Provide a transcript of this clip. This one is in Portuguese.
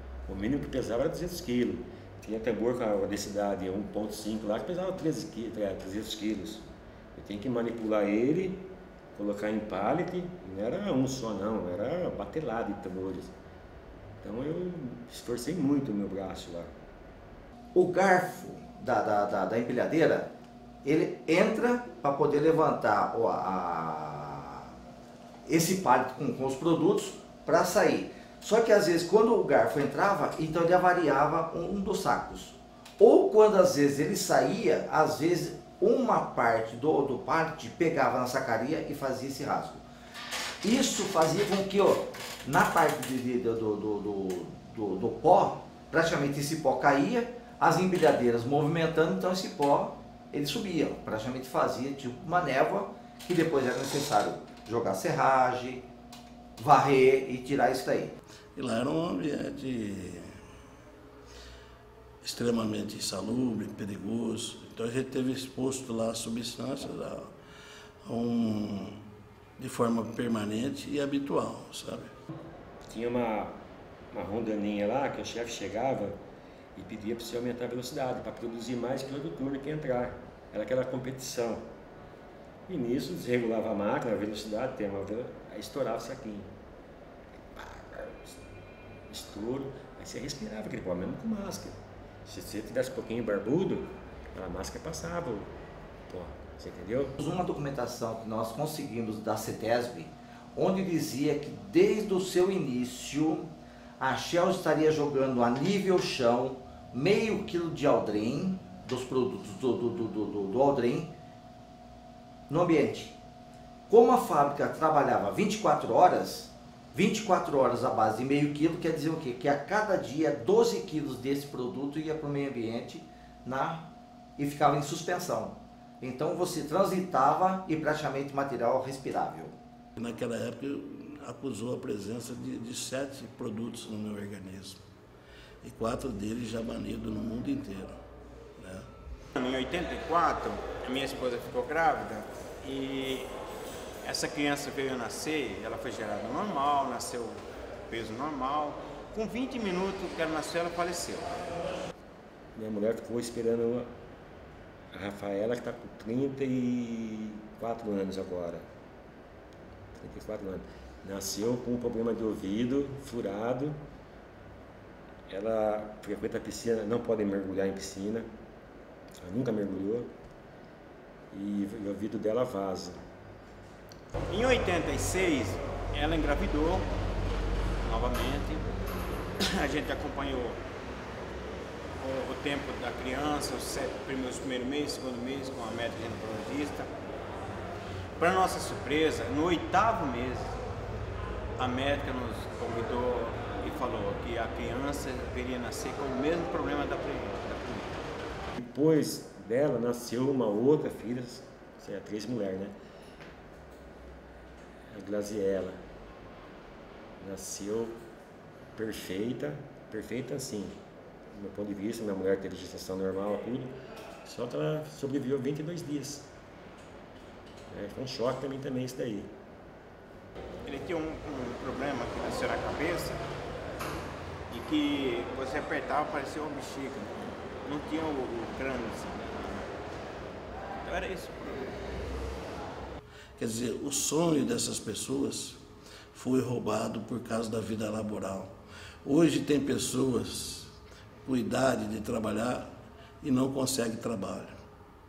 O mínimo que pesava era 200 quilos. Tinha tambor com a densidade 1.5 lá que pesava 13 quilos, 300 quilos. Eu tinha que manipular ele, colocar em pallet, não era um só não, era batelado de tambores. Então eu esforcei muito o meu braço lá. O garfo da, da, da, da empilhadeira, ele entra para poder levantar a, a, esse palito com, com os produtos para sair. Só que às vezes quando o garfo entrava, então ele avariava um dos sacos. Ou quando às vezes ele saía, às vezes uma parte do, do pallet pegava na sacaria e fazia esse rasgo. Isso fazia com que ó, na parte de, de, do, do, do, do, pó, praticamente esse pó caía, as empilhadeiras movimentando, então esse pó ele subia, praticamente fazia tipo uma névoa que depois era necessário jogar serragem, varrer e tirar isso daí. E lá era um ambiente extremamente insalubre, perigoso. Então a gente teve exposto lá substâncias a, um, de forma permanente e habitual, sabe? Tinha uma, uma rondaninha lá que o chefe chegava e pedia para você aumentar a velocidade, para produzir mais outro turno que entrar. Era aquela competição. E nisso desregulava a máquina, a velocidade, tem uma aí estourava o saquinho. Estouro, aí você respirava aquele pó, mesmo com máscara. Se você tivesse um pouquinho barbudo, a máscara passava pó. Você entendeu? Uma documentação que nós conseguimos da CETESB onde dizia que desde o seu início a Shell estaria jogando a nível chão meio quilo de aldrin, dos produtos do, do, do, do, do aldrin, no ambiente. Como a fábrica trabalhava 24 horas, 24 horas a base de meio quilo quer dizer o quê? Que a cada dia 12 quilos desse produto ia para o meio ambiente na, e ficava em suspensão. Então você transitava e praticamente material respirável. Naquela época acusou a presença de, de sete produtos no meu organismo. E quatro deles já banidos no mundo inteiro. Né? Em 84, a minha esposa ficou grávida e essa criança veio a nascer, ela foi gerada normal, nasceu peso normal. Com 20 minutos que ela nasceu, ela faleceu. Minha mulher ficou esperando a Rafaela, que está com 34 anos agora. 34 anos. Nasceu com um problema de ouvido furado. Ela frequenta a piscina, não pode mergulhar em piscina. Ela nunca mergulhou. E o ouvido dela vaza. Em 86, ela engravidou novamente. A gente acompanhou o, o tempo da criança, os, sete, primeiros, primeiro mês, segundo mês, com a médica ginecologista. Para nossa surpresa, no oitavo mês, a médica nos convidou e falou que a criança deveria nascer com o mesmo problema da primeira. Depois dela nasceu uma outra filha, é três mulheres, né? A Glaziella. Nasceu perfeita, perfeita assim, do meu ponto de vista, minha mulher teve gestação normal, tudo, só que ela sobreviveu 22 dias. É, foi um choque também, também isso daí. Ele tinha um, um problema que nasceu na cabeça e que você apertava parecia uma bexiga. Não tinha o, o crânio assim. Então era isso. Quer dizer, o sonho dessas pessoas foi roubado por causa da vida laboral. Hoje tem pessoas com idade de trabalhar e não consegue trabalho,